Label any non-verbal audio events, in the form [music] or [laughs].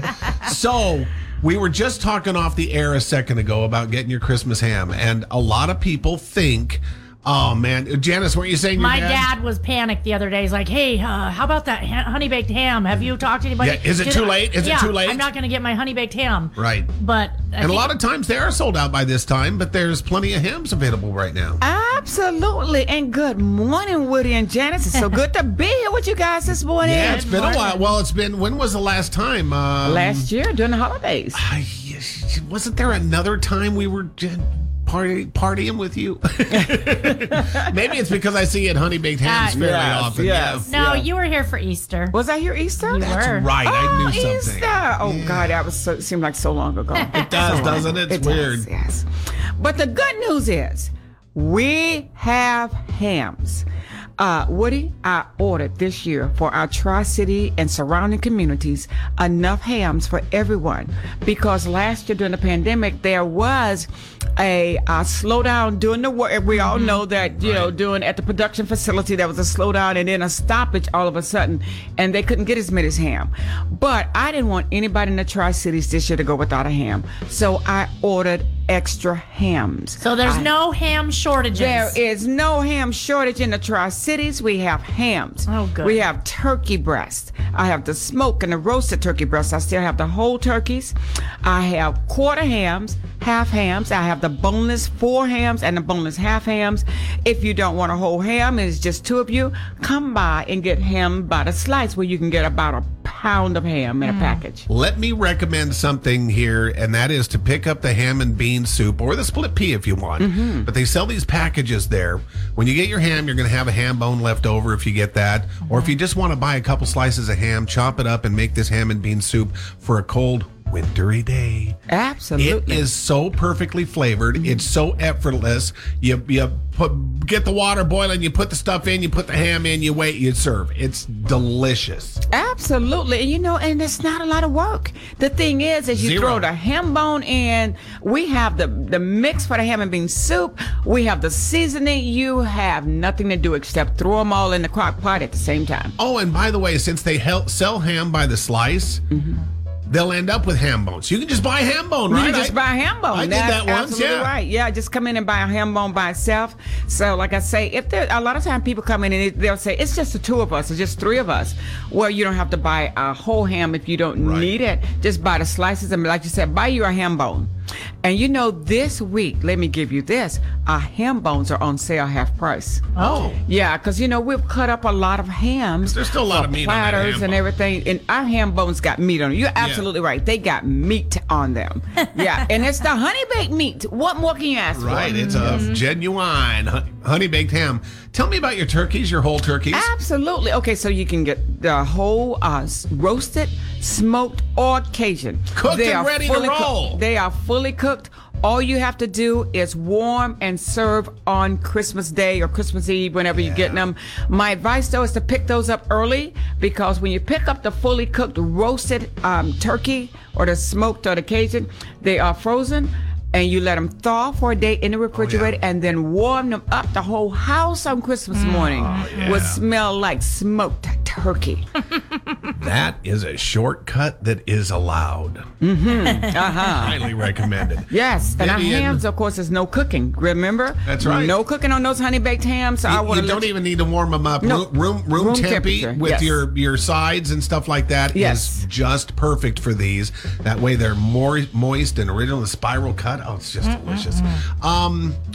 so we were just talking off the air a second ago about getting your Christmas ham, and a lot of people think. Oh man, Janice, weren't you saying your My dad was panicked the other day. He's like, "Hey, uh, how about that ha- honey baked ham? Have you talked to anybody? Yeah, is it Did too I- late? Is it too late? I'm not going to get my honey baked ham. Right. But I And a lot of times they are sold out by this time, but there's plenty of hams available right now. Absolutely. And good morning, Woody and Janice. It's so [laughs] good to be here with you guys this morning. Yeah, it's been a while. Well, it's been. When was the last time? Um, Last year during the holidays. I- wasn't there another time we were j- party partying with you? [laughs] Maybe it's because I see you at Honey Baked Hams Uh, fairly yes, often. yes. no, Yeah. you were here for Easter. Was I here Easter? You That's were. right. I Oh, knew something. Easter. Oh God, that was so seemed like so long ago. It does, doesn't it? It's It weird. does, yes. But the good news is we have hams. Uh, Woody, I ordered this year for our Tri City and surrounding communities enough hams for everyone because last year during the pandemic there was a, uh slowdown during the work. We all know that you know doing at the production facility there was a slowdown and then a stoppage all of a sudden, and they couldn't get as many as ham. But I didn't want anybody in the Tri Cities this year to go without a ham, so I ordered extra hams. So there's I- no ham shortages. there is no ham shortage in the Tri Cities. We have hams. Oh, good. We have turkey breast. I have the smoked and the roasted turkey breast. I still have the whole turkeys. I have quarter hams, half hams. I have the boneless four hams and the boneless half hams. If you don't want a whole ham, and it's just two of you, come by and get ham by the slice where you can get about a pound of ham in a package. Let me recommend something here, and that is to pick up the ham and bean soup or the split pea if you want. Mm-hmm. But they sell these packages there. When you get your ham, you're going to have a ham bone left over if you get that. Or if you just want to buy a couple slices of ham, chop it up and make this ham and bean soup for a cold, wintry day. Absolutely. It is so perfectly flavored. It's so effortless. You you put get the water boiling, you put the stuff in, you put the ham in, you wait, you serve. It's delicious. Absolutely. And you know, and it's not a lot of work. The thing is, is you Zero. throw the ham bone in, we have the, the mix for the ham and bean soup, we have the seasoning, you have nothing to do except throw them all in the crock pot at the same time. Oh, and by the way, since they hel- sell ham by the slice, mm-hmm. They'll end up with ham bones. You can just buy ham bone, You can just I- buy a ham bone. I did That's that once, absolutely yeah. right. Yeah, just come in and buy a ham bone by itself. So, like I say, if there a lot of time people come in and they'll say it's just the two of us, it's just three of us. Well, you don't have to buy a whole ham if you don't Right. need it. Just buy the slices and, like you said, buy you a ham bone. And you know, this week, let me give you this: our ham bones are on sale half price. Oh. Yeah, because you know we've cut up a lot of hams. There's still a lot of meat platters and bone. everything, and our ham bones got meat on them. You're absolutely right; they got meat on them. [laughs] Yeah, and it's the honey baked meat. What more can you ask Right, for? it's a genuine honey baked ham. Tell me about your turkeys, your whole turkeys. Absolutely. Okay, so you can get the whole uh, roasted, smoked, or Cajun. Cooked and ready to roll. They are fully cooked. All you have to do is warm and serve on Christmas Day or Christmas Eve, whenever you're getting them. My advice, though, is to pick those up early because when you pick up the fully cooked roasted um, turkey or the smoked or the Cajun, they are frozen. And you let them thaw for a day in the refrigerator and then warm them up. The whole house on Christmas morning will smell like smoked turkey. [laughs] That is a shortcut that is allowed. Mm-hmm. uh-huh. Highly recommended. Yes, and our hams, of course, is no cooking. Remember? That's right. No cooking on those honey baked hams. So You, want you don't even need to warm them up. No. Room room, room, Room temperature, with yes. your your sides and stuff like that is Yes. just perfect for these. That way they're more moist and original. The spiral cut. Oh, it's just delicious. Um,